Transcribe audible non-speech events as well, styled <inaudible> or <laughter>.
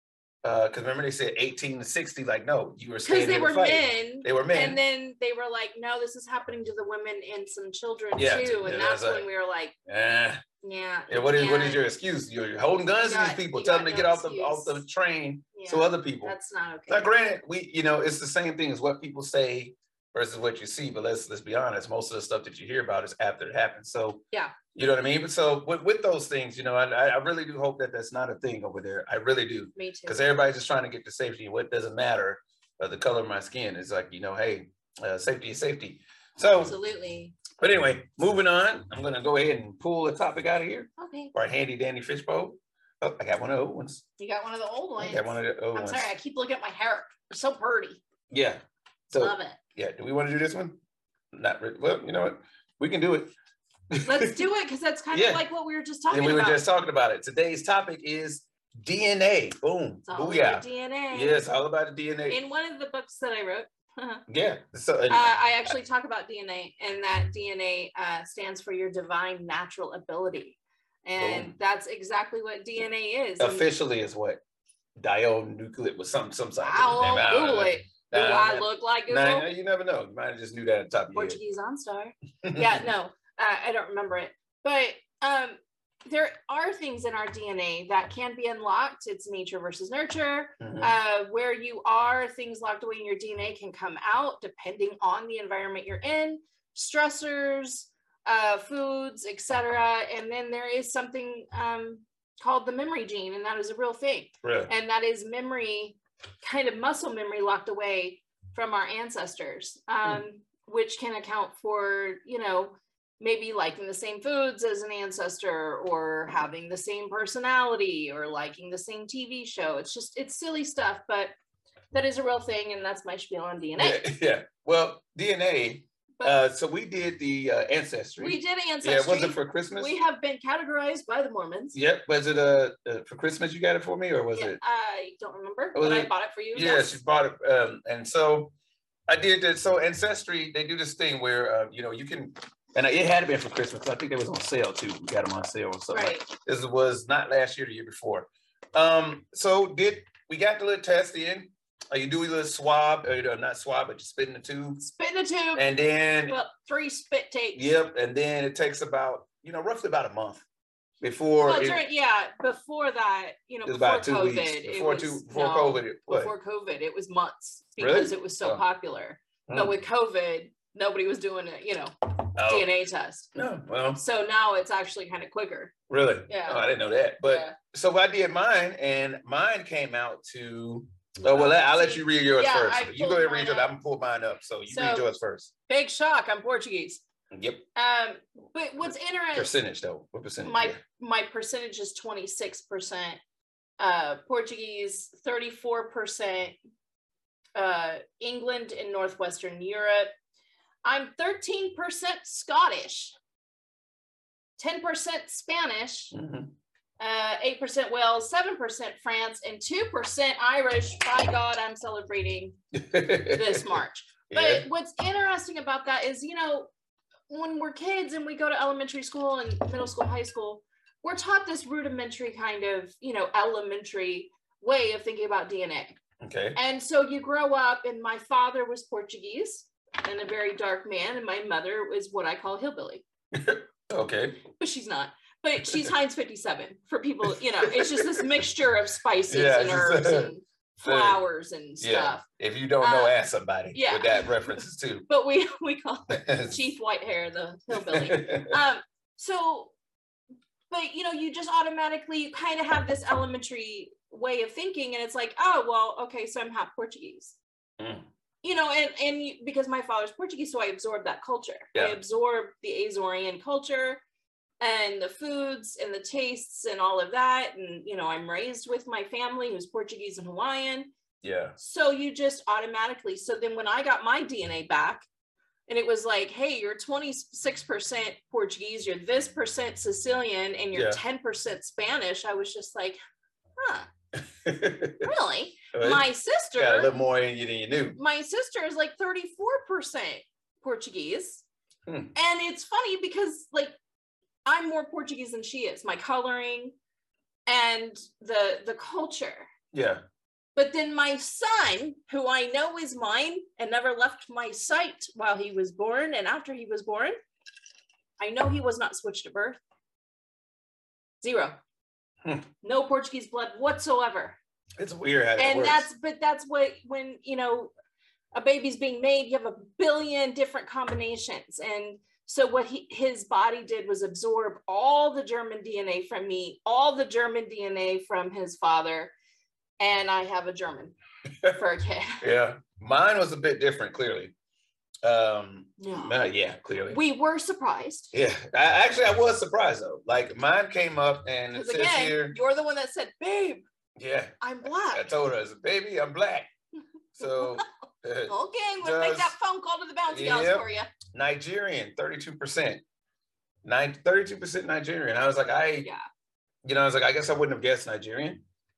because remember they said 18 to 60, like, no, you were because staying they in the were fight. men. They were men. And then they were like, no, this is happening to the women and some children Yeah, too. And yeah, that's that's when it. we were like, Eh. yeah. Yeah, what is what is Yeah. your excuse? You're holding guns You to got- these people, you telling them got to no get off the off the excuse. train yeah to other people. that's not okay. Now, granted, we you know it's the same thing as what people say versus what you see, but let's let's be honest. Most of the stuff that you hear about is after it happens. So Yeah. you know what I mean. But so with, with those things, you know, I I I really do hope that that's not a thing over there. I really do Me too. because everybody's just trying to get to safety. What doesn't matter uh, the color of my skin. It's like you know, hey, uh, safety is safety. So, Absolutely. but anyway, moving on. I'm gonna go ahead and pull a topic out of here. Okay. Our handy dandy fishbowl. Oh, I got one of the old ones. You got one of the old ones. I got one of the old I'm ones. sorry, I keep looking at my hair. It's so pretty. Yeah. So Love it. yeah, do we want to do this one? Not re- well. You know what? We can do it. <laughs> Let's do it because that's kind Yeah. of like what we were just talking and we were about. just talking about it. Today's topic is DNA. Boom. it's all about Booyah. DNA. oh, Yes, all about the DNA. In uh, one of the books that I wrote, uh, yeah. So and- I actually talk about DNA, and that DNA uh, stands for your divine natural ability. And Boom. that's exactly what DNA is. And officially is what dionucleate was some some side. I'll Google it. Do Nah, I nah, look like Google? nah, nah, you never know. You might have just knew that at the top of your head. <laughs> Portuguese OnStar. yeah, no, uh, I don't remember it. But um, there are things in our DNA that can be unlocked. It's nature versus nurture. Mhm. Uh, where you are, things locked away in your DNA can come out depending on the environment you're in, stressors, uh, foods, etc. And then there is something um, called the memory gene, and that is a real thing Really? and that is memory kind of muscle memory locked away from our ancestors um, Hmm. which can account for you know maybe liking the same foods as an ancestor or having the same personality or liking the same tv show it's just it's silly stuff but that is a real thing and that's my spiel on dna <laughs> Yeah, yeah. Well, DNA. But- uh, so we did the uh, ancestry. we did yeah, ancestry was it for Christmas? we have been categorized by the mormons Yep. Was it uh, uh for Christmas? You got it for me, or was Yeah, it? i don't remember Was but i it- bought it for you Yeah, she bought it, um, and so I did that. So Ancestry, they do this thing where uh, you know you can, and it had been for Christmas. 'cause I think they was on sale too. We got them on sale or something. right This was not last year, the year before. Um, so did we got the little test in? Uh, you do a little swab, or you know, not swab, but you spit in the tube, spit in the tube and then well three spit takes yep, and then it takes about you know roughly about a month before. Well, it- during, yeah, before that, you know, it was before about two COVID, weeks it before was, two before no, COVID. It, what? Before COVID, it was months Really? because it was so Oh. popular. But with COVID, nobody was doing a you know Oh, DNA test, No, well, so now it's actually kind of quicker. really? Yeah. Oh, I didn't know that, but. Yeah. so I did mine, and mine came out to. Oh well, I'll let you read yours Yeah, first. I you go pulled ahead and read mine yours. I'm up. gonna pull mine up, so you So- read yours first. big shock. I'm Portuguese. Yep, Um, but what's interesting, percentage though. What percentage? my my percentage is 26 percent uh portuguese 34 percent uh england and northwestern europe i'm 13 percent scottish 10 percent spanish Yeah. Mhm. uh 8 percent wales 7 percent france and 2 percent irish by god i'm celebrating <laughs> <laughs> this march but Yeah. what's interesting about that is, you know, when we're kids and we go to elementary school and middle school, high school, we're taught this rudimentary kind of, you know, elementary way of thinking about DNA. Okay. And so you grow up, and my father was Portuguese and a very dark man, and my mother was what I call hillbilly, Okay. but she's not. But <laughs> she's Heinz 57 for people, you know, it's just this mixture of spices Yeah, and it's herbs <laughs> just- and flowers and stuff. Yeah. If you don't know, Uh, ask somebody. yeah. With that references too. But we we call <laughs> Chief White Hair, the hillbilly. um so but you know you just automatically kind of have this elementary way of thinking and it's like oh well okay so i'm half portuguese <laughs> Mm. you know and and you, because my father's portuguese so i absorb that culture Yeah. i absorb the azorian culture and the foods and the tastes and all of that and you know i'm raised with my family who's portuguese and hawaiian yeah. <laughs> so you just automatically. So then when I got my DNA back, and it was like, hey, you're 26% Portuguese, you're this percent Sicilian, and you're Yeah. 10% Spanish. I was <laughs> just like, huh, Well, really? you My got a sister, little more in you than you knew. my sister is like 34% Portuguese. Hmm. And it's funny because like I'm more Portuguese than she is, my coloring and the the culture. Yeah. But then my son, who I know is mine and never left my sight while he was born and after he was born, I know he was not switched at birth. Zero. Hmm. No Portuguese blood whatsoever. It's weird how that and works. that's, but that's what, when, you know, a baby's being made, you have a billion different combinations. And so what he, his body did was absorb all the German DNA from me, all the German DNA from his father. <laughs> And I have a German for a kid. yeah. Mine was a bit different, clearly. Um, No. no, yeah, clearly. We were surprised. yeah, I, actually, I was surprised though. Like mine came up and it Because says again, here, you're the one that said, babe, yeah, I'm I black. told her, I said, baby, I'm <laughs> black. So uh, Okay, we'll make Does- that phone call to the bouncy house Yep. for you. Nigerian, 32%. Nine, 32% Nigerian. I was like, I, Yeah. you know, I was like, I guess I wouldn't have guessed Nigerian.